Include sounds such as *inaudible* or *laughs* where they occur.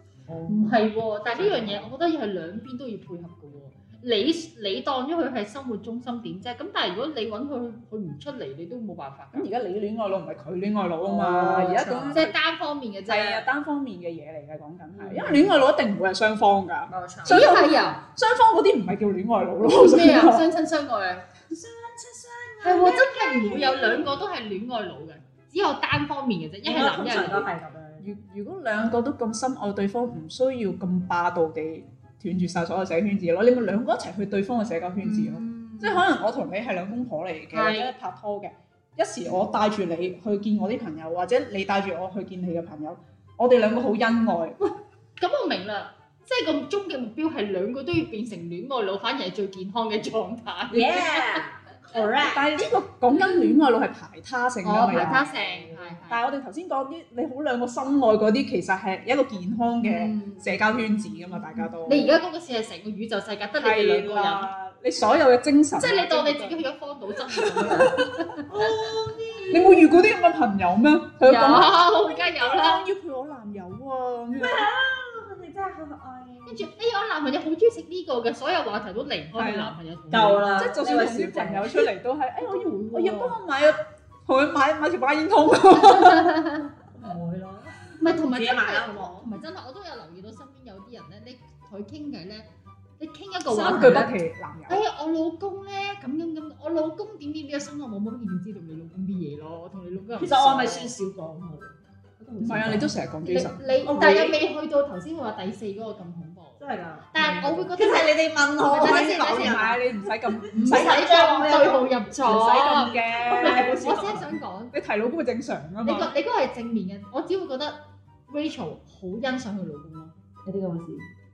唔係喎，但係呢樣嘢，我覺得要係兩邊都要配合嘅喎。你你當咗佢係生活中心點啫，咁但係如果你揾佢，佢唔出嚟，你都冇辦法咁而㗎。家你戀愛腦唔係佢戀愛腦啊嘛，哦而家咁即係單方面嘅係啊啫。單方面嘅嘢嚟嘅講緊係，因為戀愛腦一定唔會係雙方㗎，冇錯。所以我係啊，雙方嗰啲唔係叫戀愛腦咯。我想咩啊，講相親相愛啊，係喎，真係唔會有兩個都係戀愛腦嘅，只有單方面嘅啫，一係男通一係常都女。係 *laughs* 咁樣。如如果兩個都咁深愛對方，唔需要咁霸道地斷絕晒所有社圈子咯，你咪兩個一齊去對方嘅社交圈子咯。即係可能我同你係兩公婆嚟嘅，係或者係拍拖嘅。一時我帶住你去見我啲朋友，或者你帶住我去見你嘅朋友，我哋兩個好恩愛。咁我明啦，即係個終極目標係兩個都要變成戀愛腦，反而係最健康嘅狀態。 Yeah，correct。但係呢個講緊戀愛腦係排他性㗎我嘛哦排他有。性係但係我哋頭先講啲你好兩個深愛嗰啲，其實係一個健康嘅係。社交圈子㗎嘛，大家都。嗯你而家嗰個事係成個宇宙世界得你哋兩個人，啦，你所有嘅精神，即係你當你自己去咗荒島真咁樣。你冇遇過啲咁嘅朋友咩？佢講哎有，梗係有啦。要陪我男友啊咁樣。我哋真係好可愛。跟住，哎呀，我男朋友好中意食呢個嘅，所有話題都離唔開佢男朋友。夠！啊啦，即係就算同啲朋友出嚟都係，誒我要我要幫唔我買個同佢買買條把煙啊筒。唔會咯。係同埋自真己買啦係好唔好唔係真係，我都有留意到身邊有啲人咧，你同佢傾偈咧，你傾一個話三題句呢不提男哎友。呀，我老公咧咁咁咁，我老公點點點，心我冇乜意見知道你老公啲嘢咯，我同你老公又唔其實我係咪熟算少講佢？唔係啊，你都成日講哦你 Jason。你我會但係又未去到頭先話第四嗰個咁恐怖，真係㗎。但係我會覺得係你哋哦問唔我我係可以講唔人係你唔使咁，唔唔使使咁咁對號入唔使咁座。係嘅。好我似只係想講，你提老公係正常啊噶哦你嘛？個你嗰個係正面嘅，我只會覺得 Rachel 好欣賞佢老公咯。有啲咁嘅事。